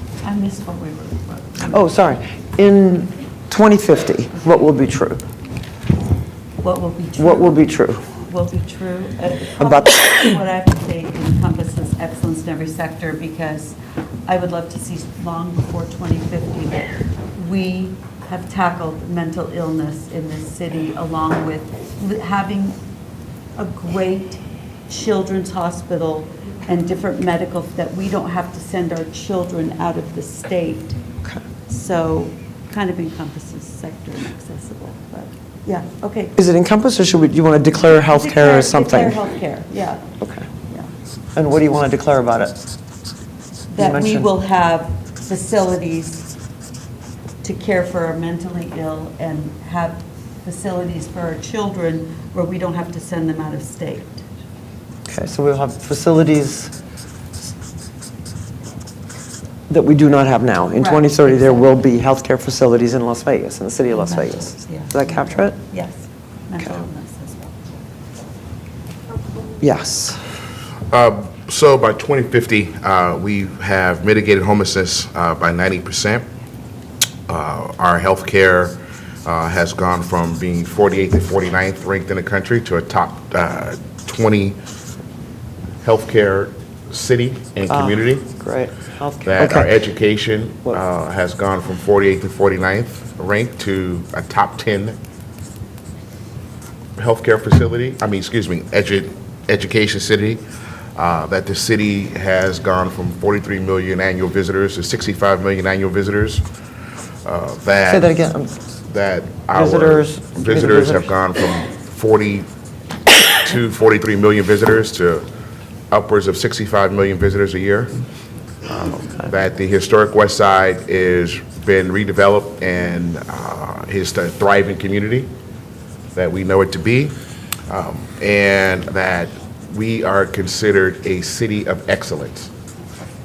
I missed what we were, Oh, sorry. In 2050, what will be true? what will be true. What will be true? Will be true. Uh, About- probably What I would say encompasses excellence in every sector, because I would love to see long before 2050 that we have tackled mental illness in this city, along with li- having a great children's hospital and different medical, that we don't have to send our children out of the state. Okay. So kind of encompasses sector and accessible, but, yeah, okay. Is it encompass, or should we, you want to declare healthcare Declare- or something? Declare healthcare, yeah, Okay. yeah. And what do you want to declare about it? That we mentioned- will have facilities to care for our mentally ill and have facilities for our children where we don't have to send them out of state. Okay, so we'll have facilities that we do not have now. In Right, 2030, there will exactly. be healthcare facilities in Las Vegas, in the city of Las Mental- Vegas. yeah. Does that capture it? Yes, mental Okay. illness as well. Yes. Uh, So by 2050, uh, we have mitigated homelessness uh, by 90%. Uh, Our healthcare uh, has gone from being 48th and 49th ranked in the country to a top uh, 20 healthcare city and community. Uh-huh. Great. Healthcare. That uh, our Okay. education What- uh, has gone from 48th to 49th ranked to a top 10 healthcare facility, I mean, excuse me, edu- education city, uh, that the city has gone from 43 million annual visitors to 65 million annual visitors. uh, That. Say that again. I'm- That our. Visitors- Visitors visitors. have gone from 42, 43 million visitors to upwards of 65 million visitors a year. Um, That the historic West Side is been redeveloped and uh, is a thriving community that we know it to be, um, and that we are considered a city of excellence.